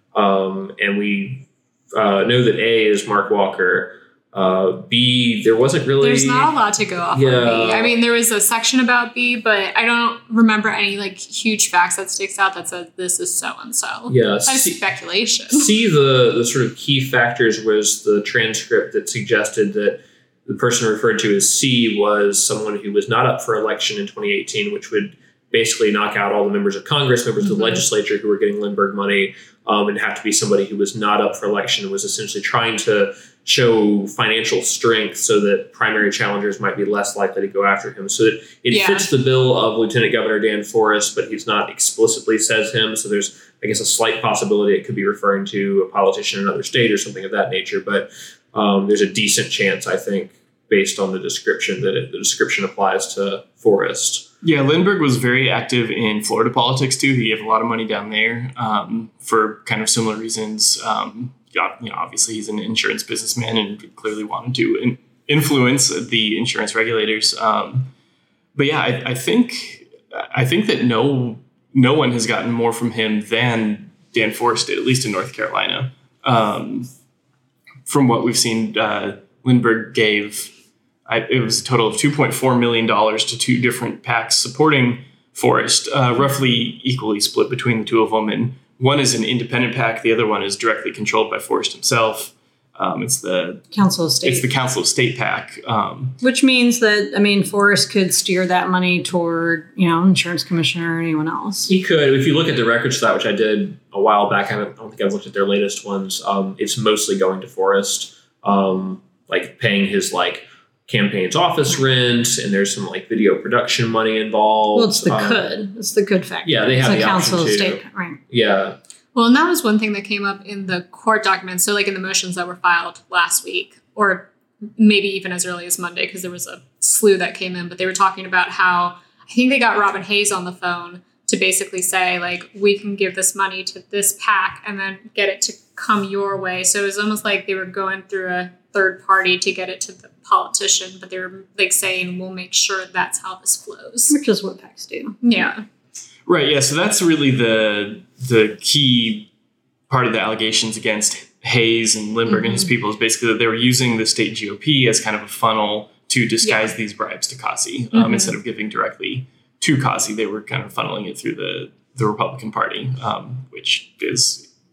um, and we uh, know that A is Mark Walker. Uh, B, there wasn't really. There's not a lot to go off yeah. on B. I mean, there was a section about B, but I don't remember any like huge facts that sticks out that says this is so and so. Yeah, that's speculation. C, the the sort of key factors was the transcript that suggested that the person referred to as C was someone who was not up for election in 2018, which would basically knock out all the members of Congress, members mm-hmm. of the mm-hmm. legislature who were getting Lindberg money, um, and have to be somebody who was not up for election and was essentially trying to show financial strength so that primary challengers might be less likely to go after him. So that it Yeah. fits the bill of Lieutenant Governor Dan Forest, but he's not explicitly says him. So there's, I guess, a slight possibility it could be referring to a politician in another state or something of that nature. But um, there's a decent chance, I think, based on the description, that it, the description applies to Forest. Yeah, Lindberg was very active in Florida politics too. He gave a lot of money down there um, for kind of similar reasons. Um, you know, obviously he's an insurance businessman and clearly wanted to in- influence the insurance regulators. Um, but yeah, I, I think I think that no no one has gotten more from him than Dan Forest at least in North Carolina. Um, from what we've seen, uh, Lindberg gave I, it was a total of $2.4 million to two different PACs supporting Forest, uh, roughly equally split between the two of them. And one is an independent pack, the other one is directly controlled by Forest himself. Um, it's the Council of State. it's the Council of State pack, Um, Which means that I mean, Forest could steer that money toward you know insurance commissioner or anyone else. He could, if you look at the records for that, which I did a while back. I, haven't, I don't think I've looked at their latest ones. Um, it's mostly going to Forest, um, like paying his like campaign's office rent, and there's some like video production money involved. Well, it's the Um, could. It's the good factor. yeah, they have it's the Council option of to. State, right? Yeah, Well, and that was one thing that came up in the court documents. So, like in the motions that were filed last week, or maybe even as early as Monday, because there was a slew that came in, but they were talking about how I think they got Robin Hayes on the phone to basically say, like, we can give this money to this pack and then get it to come your way. So it was almost like they were going through a third party to get it to the politician, but they're like saying, we'll make sure that's how this flows. Which is what PACs do. Yeah. right, yeah, so that's really the the key part of the allegations against Hayes and Lindberg and his people is basically that they were using the state GOP as kind of a funnel to disguise these bribes to Causey. Um, Instead of giving directly to Causey, they were kind of funneling it through the, the Republican Party, um, which is,